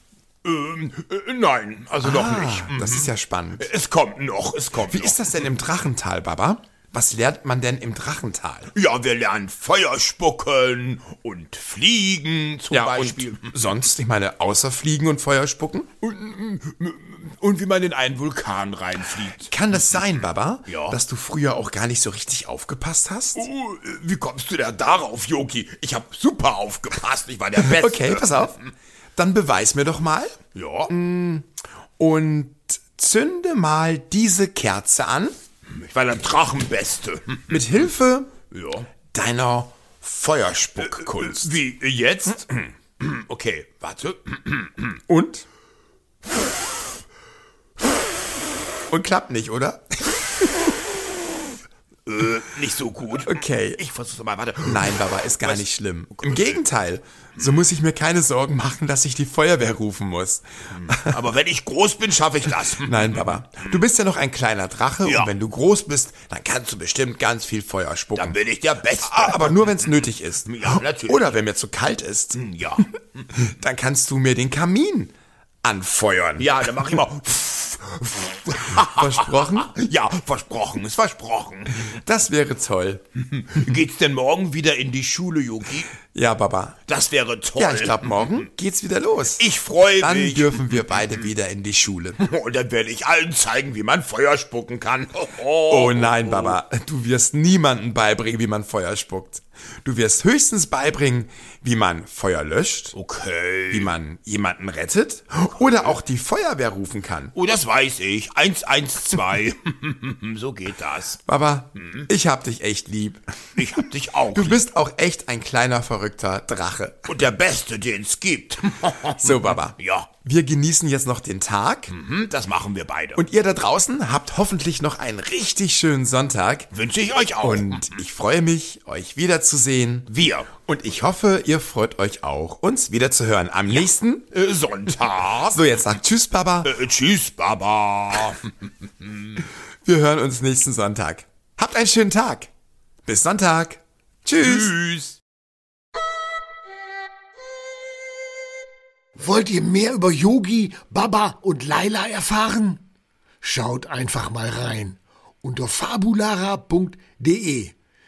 Ähm, äh, nein, also noch nicht. Ah, das ist ja spannend. Es kommt noch, es kommt Wie noch. ist das denn im Drachental, Baba? Was lernt man denn im Drachental? ja, wir lernen Feuer spucken und fliegen zum Beispiel. und sonst, ich meine, außer Fliegen und Feuer spucken? Und, äh, und wie man in einen Vulkan reinfliegt. Kann das sein, Baba, Ja. dass du früher auch gar nicht so richtig aufgepasst hast? Uh, wie kommst du da darauf, Yogi? Ich habe super aufgepasst, ich war der Beste. Okay, pass auf. Dann beweis mir doch mal Ja, und zünde mal diese Kerze an ich war der Drachenbeste. mit Hilfe Ja. deiner Feuerspuckkunst. Wie, äh, jetzt? Okay, warte. Und? Und klappt nicht, oder? Äh, nicht so gut. Okay. Ich versuch's mal, warte. Nein, Baba, ist gar nicht schlimm. Oh Im Gegenteil, so muss ich mir keine Sorgen machen, dass ich die Feuerwehr rufen muss. Aber wenn ich groß bin, schaffe ich das. Nein, Baba, du bist ja noch ein kleiner Drache Ja. und wenn du groß bist, dann kannst du bestimmt ganz viel Feuer Dann spucken. bin ich der Beste. Ah, Aber nur, wenn es nötig ist. Ja, natürlich. Hm. Oder wenn mir zu kalt ist, Ja. dann kannst du mir den Kamin anfeuern. Ja, dann mach ich mal. Versprochen? Ja, versprochen, ist versprochen. Das wäre toll. Geht's denn morgen wieder in die Schule, Yogi? Ja, Baba. Das wäre toll. Ja, ich glaube, morgen geht's wieder los. Ich freue Dann mich. dürfen wir beide wieder in die Schule. Und dann werde ich allen zeigen, wie man Feuer spucken kann. Oh, Oh nein, Baba, du wirst niemandem beibringen, wie man Feuer spuckt. Du wirst höchstens beibringen, wie man Feuer löscht, Okay. wie man jemanden rettet oder auch die Feuerwehr rufen kann. Oh, das weiß ich. 112. so geht das. Baba, Mhm. ich hab dich echt lieb. Ich hab dich auch. Du bist auch echt ein kleiner verrückter Drache. Und der Beste, den es gibt. So, Baba. Mhm. Ja. Wir genießen jetzt noch den Tag. Mhm, Das machen wir beide. Und ihr da draußen habt hoffentlich noch einen richtig schönen Sonntag. wünsche ich euch auch. Und ich freue mich, euch wiederzusehen. wir. Und ich hoffe, ihr freut euch auch, uns wieder zu hören am nächsten. Äh, Sonntag. So, jetzt sagt Tschüss, Baba. Äh, tschüss, Baba. Wir hören uns nächsten Sonntag. Habt einen schönen Tag. Bis Sonntag. Tschüss. tschüss. Wollt ihr mehr über Yogi, Baba und Laila erfahren? Schaut einfach mal rein unter fabulara.de.